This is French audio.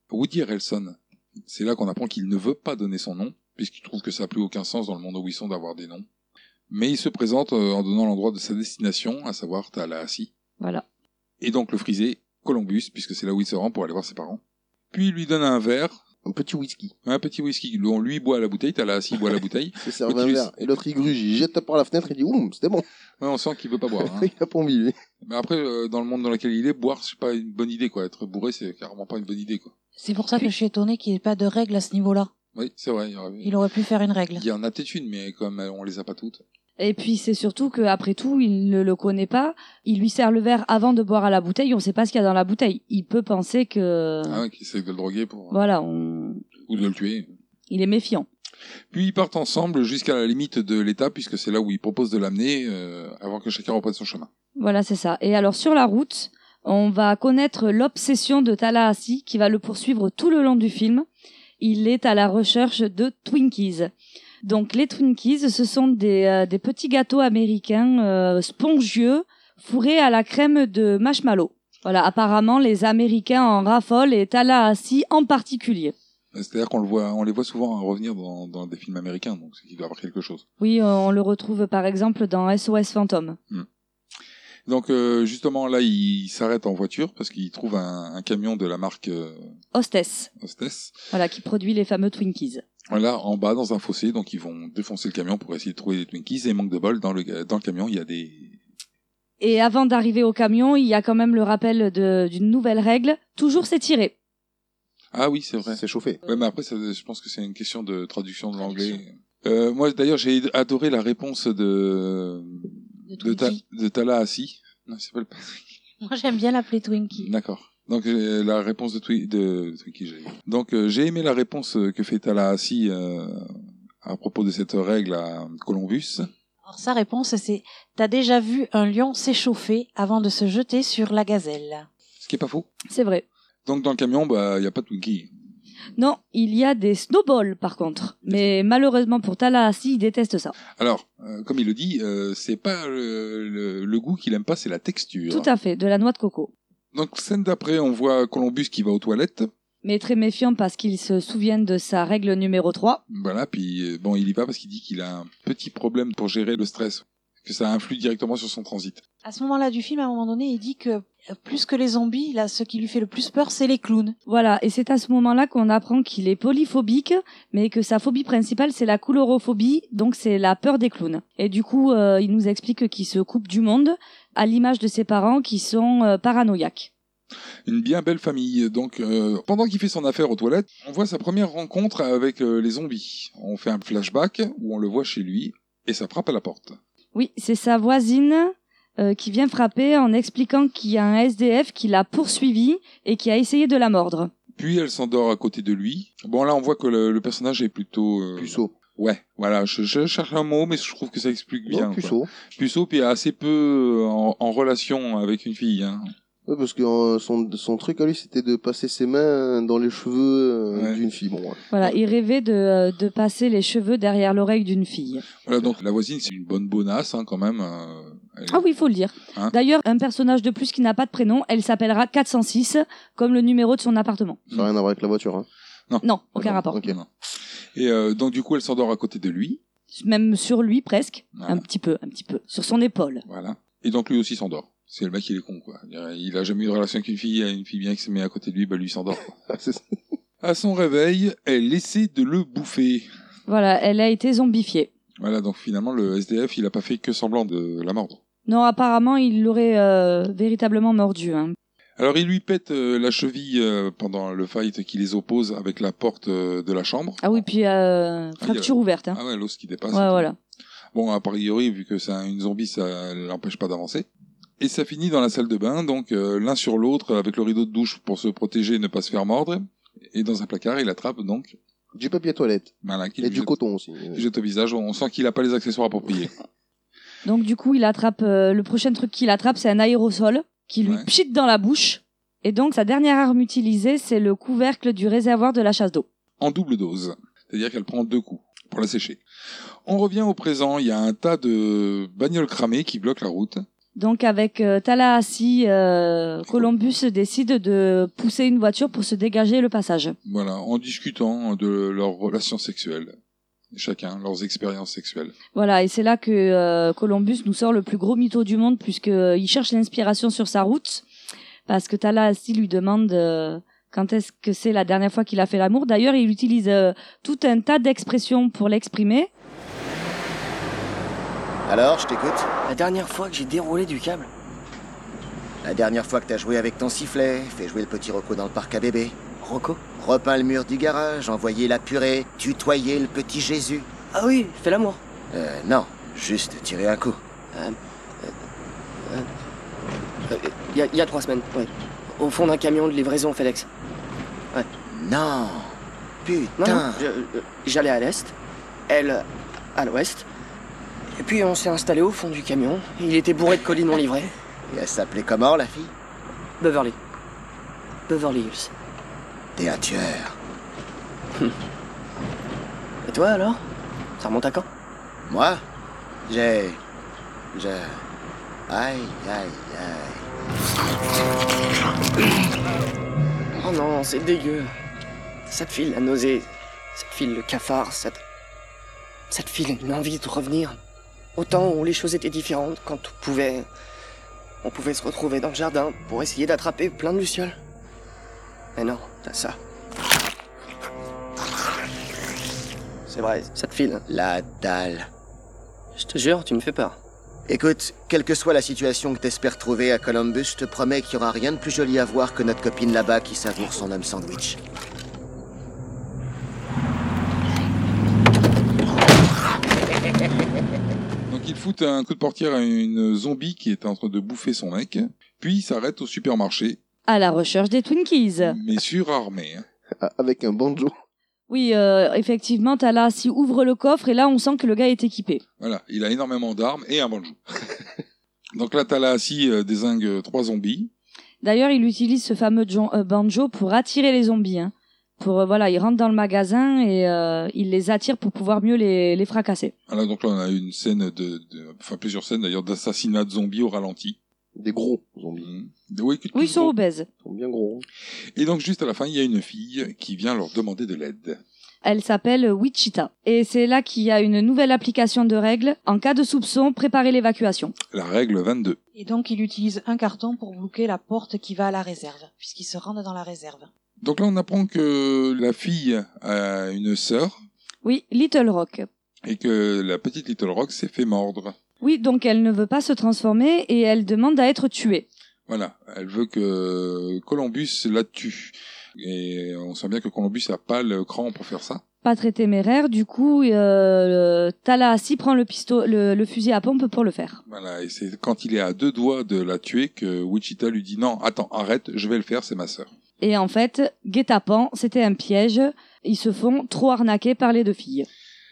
Woody Harrelson. C'est là qu'on apprend qu'il ne veut pas donner son nom, puisqu'il trouve que ça n'a plus aucun sens dans le monde où ils sont d'avoir des noms. Mais il se présente euh, en donnant l'endroit de sa destination, à savoir Tallahassee. Voilà. et donc le frisé, Columbus, puisque c'est là où il se rend pour aller voir ses parents. Puis il lui donne un verre, Un petit whisky. un petit whisky. On lui boit la bouteille, t'as la assis, il boit la bouteille. Il se sert Quand un tu lui- verre. Et l'autre il gruge, il jette par la fenêtre, il dit Oum, c'était bon. Ouais, on sent qu'il veut pas boire. hein. il a pas envie lui. Mais après, euh, dans le monde dans lequel il est, boire, c'est pas une bonne idée, quoi. Être bourré, c'est carrément pas une bonne idée, quoi. C'est pour ça que je suis étonnée qu'il n'y ait pas de règle à ce niveau-là. Oui, c'est vrai. Il y, aurait- Il aurait pu faire une règle. il y en a peut-être une, mais comme euh, on les a pas toutes. Et puis c'est surtout que après tout, il ne le connaît pas. Il lui sert le verre avant de boire à la bouteille. On ne sait pas ce qu'il y a dans la bouteille. Il peut penser que Ah ouais, qui essaie de le droguer pour... euh, voilà, on... ou de le tuer. il est méfiant. Puis ils partent ensemble jusqu'à la limite de l'État, puisque c'est là où il propose de l'amener euh, avant que chacun reprenne son chemin. Voilà, c'est ça. Et alors sur la route, on va connaître l'obsession de Tallahassee qui va le poursuivre tout le long du film. Il est à la recherche de Twinkies. Donc les Twinkies, ce sont des, euh, des petits gâteaux américains euh, spongieux fourrés à la crème de marshmallow. Voilà, apparemment les Américains en raffolent et Tallahassee en particulier. C'est-à-dire qu'on le voit, on les voit souvent revenir dans, dans des films américains, donc c'est qu'il doit y avoir quelque chose. Oui, euh, on le retrouve par exemple dans SOS Fantôme. Donc euh, justement là, il s'arrête en voiture parce qu'il trouve un, un camion de la marque euh, Hostess, Hostess. voilà, qui produit les fameux Twinkies. Là, en bas, dans un fossé, donc ils vont défoncer le camion pour essayer de trouver des Twinkies. Et manque de bol, dans le dans le camion, il y a des Et avant d'arriver au camion, il y a quand même le rappel de- d'une nouvelle règle, toujours s'étirer. ah oui, c'est vrai. C'est chauffé. Ouais, mais après, ça, je pense que c'est une question de traduction de l'anglais. Euh, moi, d'ailleurs, j'ai adoré la réponse de de, Ta- Twinkie. de Tallahassee. Non, il s'appelle pas. Moi, j'aime bien l'appeler Twinkie. D'accord. Donc euh, la réponse de, Twi- de Twinkie, j'ai- Donc euh, j'ai aimé la réponse euh, que fait Tallahassee euh, à propos de cette règle à Columbus. Alors, sa réponse, c'est T'as déjà vu un lion s'échauffer avant de se jeter sur la gazelle Ce qui est pas faux. C'est vrai. Donc dans le camion, bah il y a pas de Twinkie. Non, il y a des snowballs par contre. Mais malheureusement pour Tallahassee, il déteste ça. Alors euh, comme il le dit, euh, c'est pas le, le- le goût qu'il aime pas, c'est la texture. Tout à fait, de la noix de coco. Donc scène d'après, on voit Columbus qui va aux toilettes. Mais très méfiant parce qu'il se souvient de sa règle numéro 3. Voilà, puis euh, bon, il y va parce qu'il dit qu'il a un petit problème pour gérer le stress, que ça influe directement sur son transit. À ce moment-là du film, à un moment donné, il dit que euh, plus que les zombies, là, ce qui lui fait le plus peur, c'est les clowns. Voilà, et c'est à ce moment-là qu'on apprend qu'il est polyphobique, mais que sa phobie principale c'est la coulorophobie, donc c'est la peur des clowns. Et du coup, euh, il nous explique qu'il se coupe du monde, à l'image de ses parents qui sont euh, paranoïaques. Une bien belle famille. Donc, euh, pendant qu'il fait son affaire aux toilettes, on voit sa première rencontre avec euh, les zombies. On fait un flashback où on le voit chez lui et ça frappe à la porte. Oui, c'est sa voisine euh, qui vient frapper en expliquant qu'il y a un SDF qui l'a poursuivi et qui a essayé de la mordre. Puis elle s'endort à côté de lui. Bon, là, on voit que le, le personnage est plutôt. euh, Puceau. Ouais, voilà, je, je cherche un mot, mais je trouve que ça explique bien. Non, quoi. Oh, puceau. Puceau, puis assez peu euh, en, en relation avec une fille. Hein. Ouais, parce que euh, son, son truc à lui, c'était de passer ses mains euh, dans les cheveux euh, Ouais. d'une fille. Bon, ouais. Voilà, il rêvait de, euh, de passer les cheveux derrière l'oreille d'une fille. Voilà, Euh, donc la voisine, c'est une bonne bonasse hein, quand même. euh, elle- Ah oui, il faut le dire. Hein D'ailleurs, un personnage de plus qui n'a pas de prénom, elle s'appellera 406, comme le numéro de son appartement. Mm. Ça n'a rien à voir avec la voiture. Hein. Non, aucun Non, rapport. ok. Non. hein. Et euh, donc, du coup, elle s'endort à côté de lui. Même sur lui, presque. Voilà. Un petit peu, un petit peu. Sur son épaule. Voilà. Et donc, lui aussi s'endort. C'est le mec, il est con, quoi. Il a jamais eu de relation avec une fille, et une fille bien qui se met à côté de lui, bah lui il s'endort. quoi. Ah, C'est ça. à son réveil, elle essaie de le bouffer. Voilà, elle a été zombifiée. Voilà, donc finalement, le SDF, il a pas fait que semblant de la mordre. Non, apparemment, il l'aurait euh, véritablement mordu. hein. Alors il lui pète euh, la cheville euh, pendant le fight qui les oppose avec la porte euh, de la chambre. Ah oui, puis euh, fracture ouverte. Hein. Ah ouais, l'os qui dépasse. ouais, voilà. Bon, a priori, vu que c'est un- une zombie, ça l'empêche pas d'avancer. Et ça finit dans la salle de bain, donc euh, l'un sur l'autre, avec le rideau de douche pour se protéger et ne pas se faire mordre. Et dans un placard, il attrape donc Du papier toilette. Malin qui Et lui du jette- coton aussi. Euh, lui jette au visage. On sent qu'il a pas les accessoires appropriés. Donc du coup, il attrape euh, le prochain truc qu'il attrape, c'est un aérosol qui lui Ouais. pchite dans la bouche. Et donc sa dernière arme utilisée, c'est le couvercle du réservoir de la chasse d'eau. en double dose. C'est-à-dire qu'elle prend deux coups pour la sécher. On revient au présent, il y a un tas de bagnoles cramées qui bloquent la route. Donc avec euh, Tallahassee, euh, Columbus décide de pousser une voiture pour se dégager le passage. Voilà, en discutant de leurs relations sexuelles, chacun, leurs expériences sexuelles. Voilà, et c'est là que euh, Columbus nous sort le plus gros mytho du monde puisqu'il cherche l'inspiration sur sa route parce que Tallahassee lui demande euh, quand est-ce que c'est la dernière fois qu'il a fait l'amour. D'ailleurs, il utilise euh, tout un tas d'expressions pour l'exprimer. Alors, je t'écoute. La dernière fois que j'ai déroulé du câble, La dernière fois que t'as joué avec ton sifflet, fait jouer le petit Rocco dans le parc à bébé, Rocco repeint le mur du garage, envoyé la purée, tutoyé le petit Jésus. Ah oui, fais l'amour. Euh, Euh, non, juste tirer un coup. Il euh, y, a- il y a trois semaines, ouais. Au fond d'un camion de livraison FedEx. Non, Non, non, putain. je- euh, j'allais à l'est, elle à l'ouest. Et puis on s'est installé au fond du camion. Il était bourré de colis non livrés. Et elle s'appelait comment la fille Beverly. Beverly Hills. T'es un tueur. Et toi alors Ça remonte à quand Moi J'ai. Je. Aïe, aïe, aïe. Oh non, c'est dégueu. Ça te file la nausée, ça te file le cafard, ça te... ça te file une envie de revenir. Au temps où les choses étaient différentes, quand on pouvait... On pouvait se retrouver dans le jardin pour essayer d'attraper plein de lucioles. Mais non, t'as ça. C'est vrai, ça te file. La dalle. Je te jure, tu me fais peur. Écoute, quelle que soit la situation que t'espères trouver à Columbus, je te promets qu'il y aura rien de plus joli à voir que notre copine là-bas qui savoure son homme sandwich. Donc il fout un coup de portière à une zombie qui est en train de bouffer son mec, puis il s'arrête au supermarché, À la recherche des Twinkies. mais surarmé. hein. Ah, Avec un banjo. Oui, euh, effectivement, Tallahassee ouvre le coffre et là, on sent que le gars est équipé. Voilà, il a énormément d'armes et un banjo. Donc là, Tallahassee euh, désingue euh, trois zombies. D'ailleurs, il utilise ce fameux jon- euh, banjo pour attirer les zombies. hein. Pour euh, voilà, il rentre dans le magasin et euh, il les attire pour pouvoir mieux les, les fracasser. Voilà, donc là, on a une scène de, de- enfin plusieurs scènes d'ailleurs d'assassinat de zombies au ralenti. Des gros zombies. Mhm. Oui, que- Oui, ils sont obèses. Ils sont bien gros. hein. Et donc juste à la fin, il y a une fille qui vient leur demander de l'aide. Elle s'appelle Wichita. Et c'est là qu'il y a une nouvelle application de règles. En cas de soupçon, préparez l'évacuation. La règle 22. Et donc il utilise un carton pour bloquer la porte qui va à la réserve, puisqu'ils se rendent dans la réserve. Donc là, on apprend que la fille a une sœur Oui, Little Rock. et que la petite Little Rock s'est fait mordre. Oui, donc elle ne veut pas se transformer et elle demande à être tuée. Voilà, elle veut que Columbus la tue. Et on sent bien que Columbus n'a pas le cran pour faire ça. pas très téméraire. Du coup, euh, Tallahassee prend le, pisto- le, le fusil à pompe pour le faire. Voilà, et c'est quand il est à deux doigts de la tuer que Wichita lui dit non, attends, arrête, je vais le faire, c'est ma sœur. Et en fait, guet-apens, c'était un piège. Ils se font trop arnaquer par les deux filles.